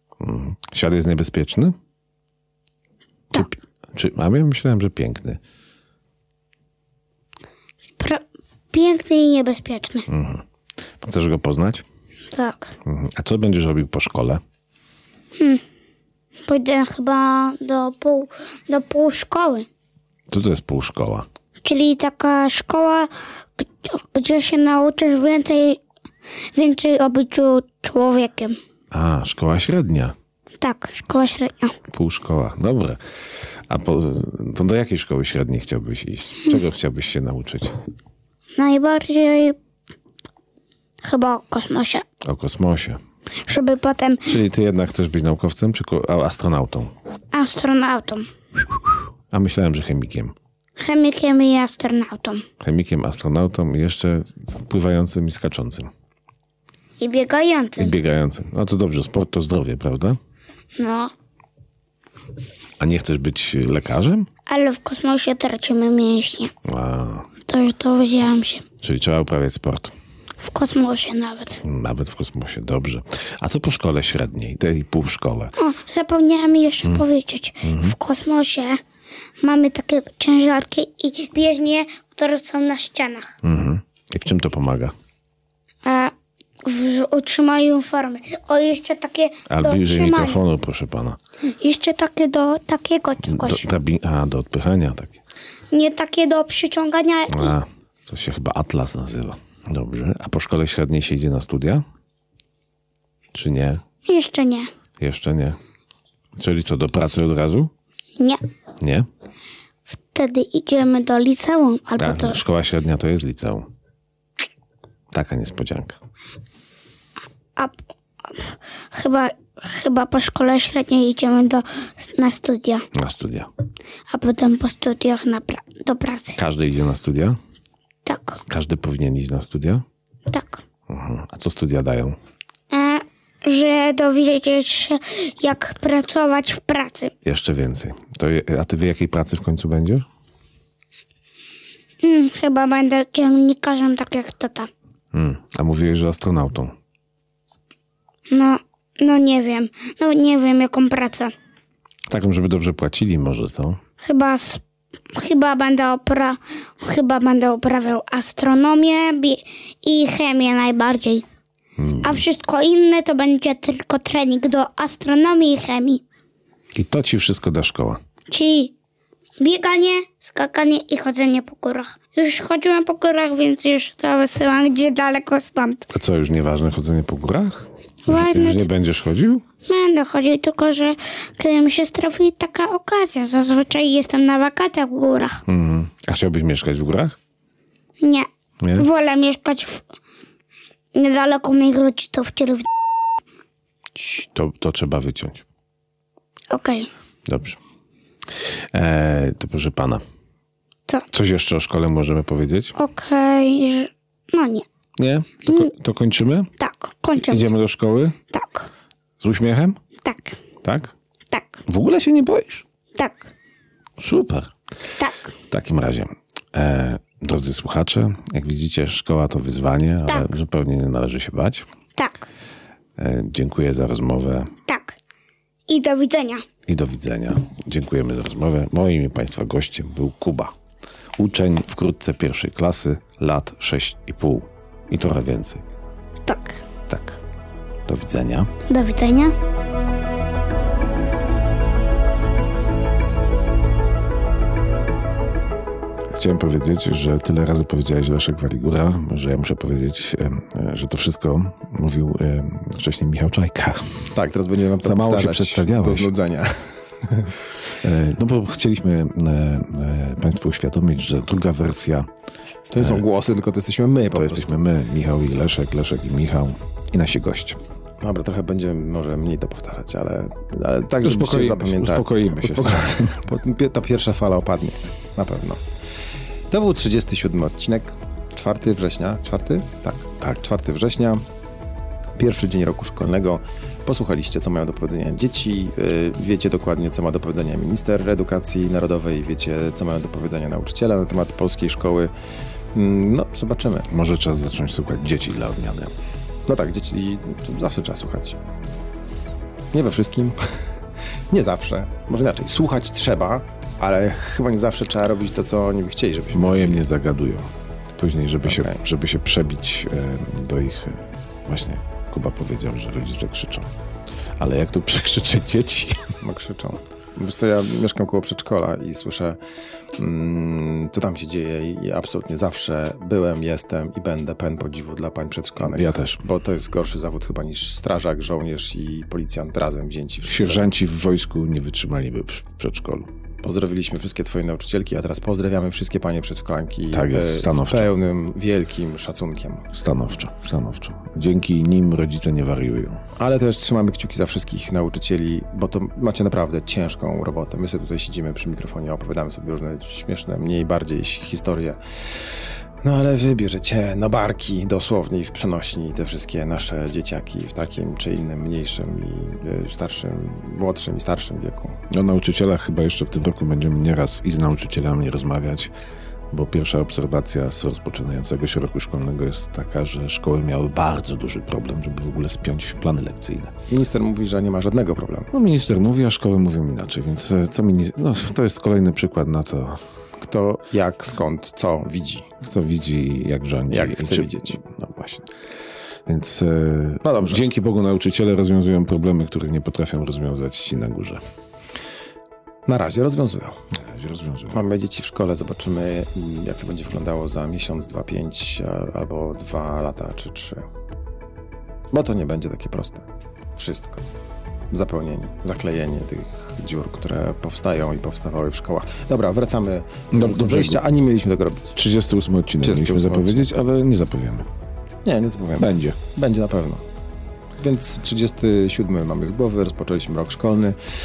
Mhm. Świat jest niebezpieczny? Tak. Czy, a ja myślałem, że piękny. Pra- piękny i niebezpieczny. Chcesz go poznać? Tak. Mhm. A co będziesz robił po szkole? Pójdę chyba do pół, do pół szkoły. To to jest półszkoła. Czyli taka szkoła, g- gdzie się nauczysz więcej, więcej o byciu człowiekiem. A, szkoła średnia. Tak, szkoła średnia. Półszkoła, dobra. A po, to do jakiej szkoły średniej chciałbyś iść? Czego chciałbyś się nauczyć? Najbardziej chyba o kosmosie. O kosmosie. Żeby potem Czyli ty jednak chcesz być naukowcem czy ko- a- astronautą? astronautą. A myślałem, że chemikiem. Chemikiem i astronautą. Chemikiem, astronautą i jeszcze pływającym i skaczącym. I I biegającym. biegającym. No to dobrze, sport to zdrowie, prawda? No, A nie chcesz być lekarzem? ale w kosmosie tracimy mięśnie. A, To już dowiedziałam się. czyli trzeba uprawiać sport. W kosmosie nawet. Nawet w kosmosie, dobrze. A co po szkole średniej, tej półszkole? O, zapomniałam jeszcze Mm. powiedzieć. Mm-hmm. W kosmosie mamy takie ciężarki i bieżnie, które są na ścianach. Mhm. I w czym to pomaga? A w utrzymają formę. O, jeszcze takie Ale do bliżej trzymania. mikrofonu, proszę pana. Jeszcze takie do takiego Do, czegoś. ta, bi- a, do odpychania takie. Nie takie do przyciągania. I A, to się chyba atlas nazywa. Dobrze. A po szkole średniej się idzie na studia? Czy nie? jeszcze nie. Jeszcze nie. Czyli co, do pracy od razu? Nie. Nie? Wtedy idziemy do liceum albo A, do... Szkoła średnia to jest liceum. Taka niespodzianka. A, a, chyba chyba po szkole średniej idziemy do, na studia, na studia. a potem po studiach na pra- do pracy. Każdy idzie na studia? Tak, Każdy powinien iść na studia? tak. Mhm. A co studia dają? E, że dowiedzieć się, jak pracować w pracy. Jeszcze więcej. To, je- a ty w jakiej pracy w końcu będziesz? Mm, chyba będę dziennikarzem, tak jak tata. Mm. A mówiłeś, że astronautą. No, no nie wiem. No nie wiem, jaką pracę. Taką, żeby dobrze płacili może, co? Chyba, s- chyba, będę, opra- chyba będę uprawiał astronomię bi- i chemię najbardziej. A wszystko inne to będzie tylko trening do astronomii i chemii. I to ci wszystko da szkoła. Czyli bieganie, skakanie i chodzenie po górach. Już chodziłem po górach, więc już to wysyłam gdzie daleko stąd. A co, już nieważne chodzenie po górach? Ładne. Już nie będziesz chodził? Będę chodził, tylko że kiedy mi się trafi taka okazja. Zazwyczaj jestem na wakacjach w górach. Mhm. A chciałbyś mieszkać w górach? Nie. Nie? Wolę mieszkać w... niedaleko moich rodziców, czyli w... Cii, To, to trzeba wyciąć. Okej, Dobrze. E, to proszę pana. Co? Coś jeszcze o szkole możemy powiedzieć? okej, że- no nie. Nie? To, ko- to kończymy? Tak, kończymy. Idziemy do szkoły? Tak, Z uśmiechem? tak, Tak? tak, W ogóle się nie boisz? tak, Super. tak. W takim razie, e, drodzy słuchacze, jak widzicie, szkoła to wyzwanie, ale Tak. zupełnie nie należy się bać. Tak, E, dziękuję za rozmowę tak. I do widzenia. i do widzenia. Dziękujemy za rozmowę. Moim i Państwa gościem był Kuba. Uczeń wkrótce pierwszej klasy, lat 6,5 i trochę więcej. Tak. Tak. Do widzenia. Do widzenia. Chciałem powiedzieć, że tyle razy powiedziałeś Leszek Waligura, że ja muszę powiedzieć, em, e, że to wszystko mówił em, wcześniej Michał Czajka. Tak, teraz będziemy wam to Za mało się powtarzać przedstawiałeś. Do znudzenia. E, No bo chcieliśmy e, e, Państwu uświadomić, że druga wersja To nie są głosy, tylko E, to jesteśmy my po to prostu. jesteśmy my, Michał i Leszek, Leszek i Michał i nasi goście. Dobra, trochę będzie może mniej to powtarzać, ale, ale tak, żebyście Uspokoimy się, zapamiętali. uspokoimy się z Uspoko- czasem. Bo pi- Ta pierwsza fala opadnie, na pewno. To był 37 odcinek, 4 września, 4? Tak, tak, 4 września, pierwszy dzień roku szkolnego. Posłuchaliście, co mają do powiedzenia dzieci, yy, wiecie dokładnie, co ma do powiedzenia minister edukacji narodowej, wiecie, co mają do powiedzenia nauczyciele na temat polskiej szkoły. Mm, No, zobaczymy. Może czas zacząć słuchać dzieci dla odmiany. No tak, dzieci zawsze trzeba słuchać. Nie we wszystkim. nie zawsze. Może inaczej. Słuchać trzeba, ale chyba nie zawsze trzeba robić to, co oni by chcieli, żebyśmy. Moje mnie zagadują. Później, żeby, się, Okej. żeby się przebić e, do ich... e, Właśnie Kuba powiedział, że rodzice krzyczą. Ale jak tu przekrzyczeć dzieci? No, krzyczą. Wiesz co, ja mieszkam koło przedszkola i słyszę, mm, co tam się dzieje i absolutnie zawsze byłem, jestem i będę pen podziwu dla pań przedszkolanek. Ja też. Bo to jest gorszy zawód chyba niż strażak, żołnierz i policjant razem wzięci. wszyscy Sierżanci w wojsku nie wytrzymaliby przy- w przedszkolu. Pozdrowiliśmy wszystkie twoje nauczycielki, a teraz pozdrawiamy wszystkie panie przedszkolanki Tak jest, e, z stanowczo. pełnym, wielkim szacunkiem. Stanowczo, stanowczo. Dzięki nim rodzice nie wariują. Ale też trzymamy kciuki za wszystkich nauczycieli, bo to macie naprawdę ciężką robotę. My sobie tutaj siedzimy przy mikrofonie, opowiadamy sobie różne śmieszne, mniej, bardziej historie. No ale wy bierzecie na barki dosłownie i w przenośni te wszystkie nasze dzieciaki w takim czy innym mniejszym i e, starszym, młodszym i starszym wieku. O nauczycielach chyba jeszcze w tym roku będziemy nieraz i z nauczycielami rozmawiać, bo pierwsza obserwacja z rozpoczynającego się roku szkolnego jest taka, że szkoły miały bardzo duży problem, żeby w ogóle spiąć plany lekcyjne. Minister mówi, że nie ma żadnego problemu. No minister mówi, a szkoły mówią inaczej, więc e, co mini... no, to jest kolejny przykład na to, Kto, jak, skąd, co widzi. co widzi i jak rządzi. Jak i chce widzieć. No właśnie. Więc e, No dobrze. dzięki Bogu nauczyciele rozwiązują problemy, których nie potrafią rozwiązać ci na górze. Na razie rozwiązują. Na razie Rozwiązują. Mamy dzieci w szkole, zobaczymy mm, jak to będzie wyglądało za miesiąc, dwa, pięć a- albo dwa lata czy trzy. Bo to nie będzie takie proste. Wszystko. Zapełnienie, zaklejenie tych dziur, które powstają i powstawały w szkołach. Dobra, wracamy do, Do- do do wyjścia, a nie mieliśmy tego robić. 38 odcinek 38 mieliśmy zapowiedzieć, ale nie zapowiemy. Tak. Nie, nie zapomniałem. Będzie. Będzie na pewno. Więc 37 mamy z głowy, rozpoczęliśmy rok szkolny.